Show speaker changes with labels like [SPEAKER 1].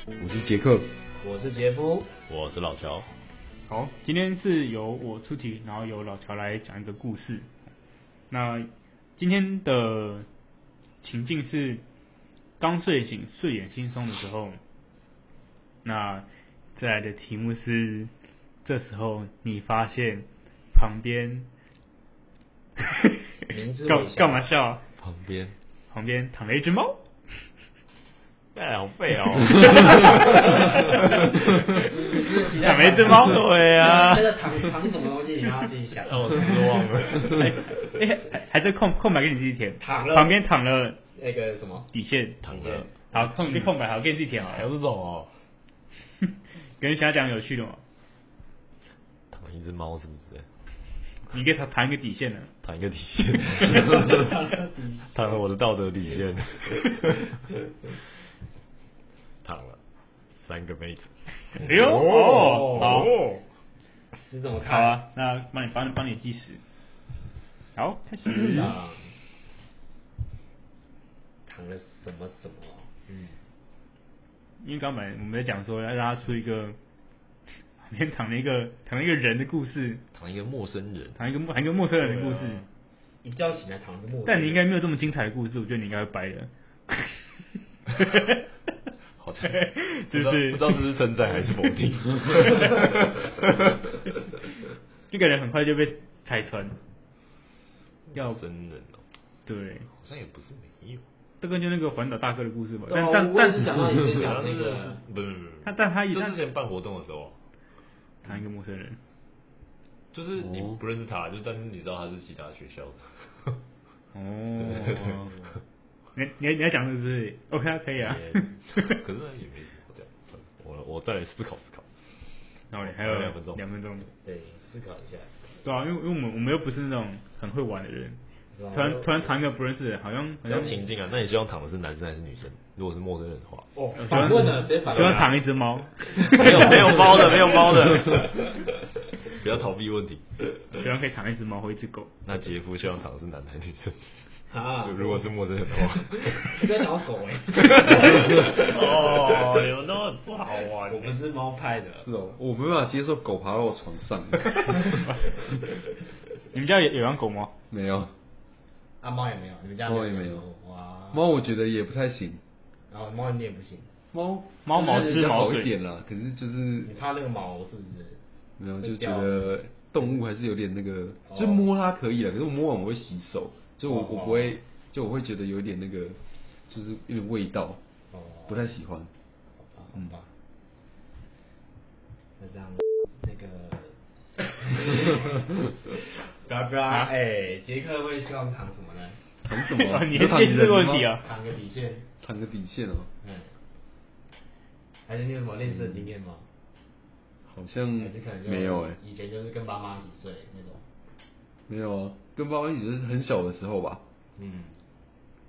[SPEAKER 1] 我是杰克，
[SPEAKER 2] 我是杰夫，
[SPEAKER 3] 我是老乔，
[SPEAKER 4] 好，今天是由我出题，然后由老乔来讲一个故事。那今天的情境是刚睡醒、睡眼惺忪的时候。那再来的题目是，这时候你发现旁边
[SPEAKER 2] 明 知
[SPEAKER 4] 干
[SPEAKER 2] 未晓
[SPEAKER 4] 干嘛笑啊？
[SPEAKER 3] 旁边，
[SPEAKER 4] 旁边躺了一只 猫。
[SPEAKER 3] 哎，好废 哦，
[SPEAKER 4] 躺了一只 猫，对啊。
[SPEAKER 2] 那个糖糖是什么东西？你让他自己想。
[SPEAKER 3] 让哦
[SPEAKER 4] 哦
[SPEAKER 3] 我失望 了。
[SPEAKER 4] 哎 哎，还还在空空白给你自己填，
[SPEAKER 2] 躺了
[SPEAKER 4] 旁边躺了
[SPEAKER 2] 那个什么，
[SPEAKER 4] 底线，
[SPEAKER 3] 躺着，
[SPEAKER 4] 好空你空白好给你自己填好
[SPEAKER 3] 还有
[SPEAKER 4] 了。
[SPEAKER 3] 这种哦，
[SPEAKER 4] 跟人想要讲 有趣的哦嘛，
[SPEAKER 3] 躺一只猫是不是？
[SPEAKER 4] 你给他谈一个底线呢。
[SPEAKER 3] 躺一个底线， 躺了我的道德底线， 躺了三个妹子，嗯
[SPEAKER 4] 哎呦，哦，好，
[SPEAKER 2] 是怎么
[SPEAKER 4] 好
[SPEAKER 2] 看？
[SPEAKER 4] 啊，那帮你帮你帮你计时。好，开始。
[SPEAKER 3] 嗯
[SPEAKER 2] 啊，糖了什么什么？
[SPEAKER 3] 嗯，
[SPEAKER 4] 因为刚本来我们在讲说要让他出一个 旁边躺了一个躺了一个人的故事，
[SPEAKER 3] 躺一个陌生 人，
[SPEAKER 4] 躺一个陌躺一个陌生人的故事。
[SPEAKER 2] 一觉醒来糖是木。
[SPEAKER 4] 但你应该没有这么精彩的故事，我觉得你应该会掰的。
[SPEAKER 3] 好像
[SPEAKER 4] 就
[SPEAKER 3] 不知
[SPEAKER 4] 是
[SPEAKER 3] 道不知道这是称赞还是否 定，
[SPEAKER 4] 就感觉很快就被拆穿。要
[SPEAKER 3] 陌生人哦，
[SPEAKER 4] 对，
[SPEAKER 3] 好像也不是没有，
[SPEAKER 4] 这个就那个环岛大哥的故事吧。
[SPEAKER 2] 对
[SPEAKER 4] 但
[SPEAKER 2] 啊
[SPEAKER 4] 但
[SPEAKER 2] 我也是想到你
[SPEAKER 4] 但
[SPEAKER 2] 分享那个，
[SPEAKER 3] 啊不是不是，
[SPEAKER 4] 他但他一
[SPEAKER 3] 就
[SPEAKER 4] 旦
[SPEAKER 3] 之前办活动的时候，
[SPEAKER 4] 谈一个陌生人，
[SPEAKER 3] 就是你不认识他，就但是你知道他是其他学校 的。
[SPEAKER 4] 哦，你你你要讲是不是？OK 啊，可以啊。
[SPEAKER 3] 也可 是也没什么这样。我我再来思考思考。
[SPEAKER 4] 然后你还有
[SPEAKER 3] 两分钟
[SPEAKER 4] 两分钟。
[SPEAKER 2] 对，思考一下。
[SPEAKER 4] 对啊，因为因为我们我们又不是那种很会玩的人，
[SPEAKER 2] 对啊
[SPEAKER 4] 突然突然谈一个不认识的人，好像好
[SPEAKER 3] 比
[SPEAKER 4] 像
[SPEAKER 3] 较情境啊，那你希望躺的是男生还是女生？如果是陌生人的话，
[SPEAKER 2] 哦
[SPEAKER 4] 喜，欢
[SPEAKER 2] 反问了，直接反
[SPEAKER 4] 呃喜
[SPEAKER 2] 问啊
[SPEAKER 4] 欢
[SPEAKER 2] 了。
[SPEAKER 4] 躺一只猫。
[SPEAKER 3] 没有没有猫的，没有猫的， 不要逃避问题。
[SPEAKER 4] 喜欢可以躺一只猫或一只狗。
[SPEAKER 3] 那杰夫希望躺的是男的还是女生？
[SPEAKER 2] 啊
[SPEAKER 3] 就，如果是陌生人的 话，
[SPEAKER 2] 不要想要狗哎。
[SPEAKER 3] 哦，有那不好玩
[SPEAKER 2] 我们是猫派的。
[SPEAKER 1] 是哦，我没办法接受狗爬到我床上，
[SPEAKER 4] 你们家有有养狗吗？
[SPEAKER 1] 没有
[SPEAKER 2] 啊，猫也没有，你们家
[SPEAKER 1] 猫也没有
[SPEAKER 2] 哇。
[SPEAKER 1] 猫，我觉得也不太行，
[SPEAKER 2] 然后猫你也不行，
[SPEAKER 1] 猫
[SPEAKER 4] 猫毛
[SPEAKER 1] 就是
[SPEAKER 4] 吃
[SPEAKER 1] 比较
[SPEAKER 4] 毛
[SPEAKER 1] 好
[SPEAKER 4] 嘴
[SPEAKER 1] 一点啦，可是就是
[SPEAKER 2] 你怕那个毛是不是？
[SPEAKER 1] 没有
[SPEAKER 2] 会
[SPEAKER 1] 就觉
[SPEAKER 2] 掉
[SPEAKER 1] 得动物还是有点那个，
[SPEAKER 2] 哦
[SPEAKER 1] 就摸它可以了，可是我摸完我会洗手，就我
[SPEAKER 2] 哦
[SPEAKER 1] 我不会，就我会觉得有点那个，就是有点味道，
[SPEAKER 2] 哦，
[SPEAKER 1] 不太喜欢。
[SPEAKER 2] 好吧，好吧。那这样，那个， 嘎
[SPEAKER 1] 啊
[SPEAKER 2] 嘎，哎，杰克会希望躺什么呢？
[SPEAKER 1] 躺什么？
[SPEAKER 4] 你
[SPEAKER 1] 就
[SPEAKER 4] 的
[SPEAKER 1] 躺
[SPEAKER 4] 近视
[SPEAKER 1] 人
[SPEAKER 4] 问
[SPEAKER 1] 吗
[SPEAKER 4] 题啊？
[SPEAKER 2] 躺个底线，
[SPEAKER 1] 躺个底线哦，
[SPEAKER 2] 嗯。还是你有什么类似的经验吗？
[SPEAKER 1] 好像
[SPEAKER 2] 还是可能就
[SPEAKER 1] 没有哎、
[SPEAKER 2] 以前就是跟爸妈一起睡那种。
[SPEAKER 1] 没有啊，跟爸妈一起就是很小的时候吧。
[SPEAKER 2] 嗯，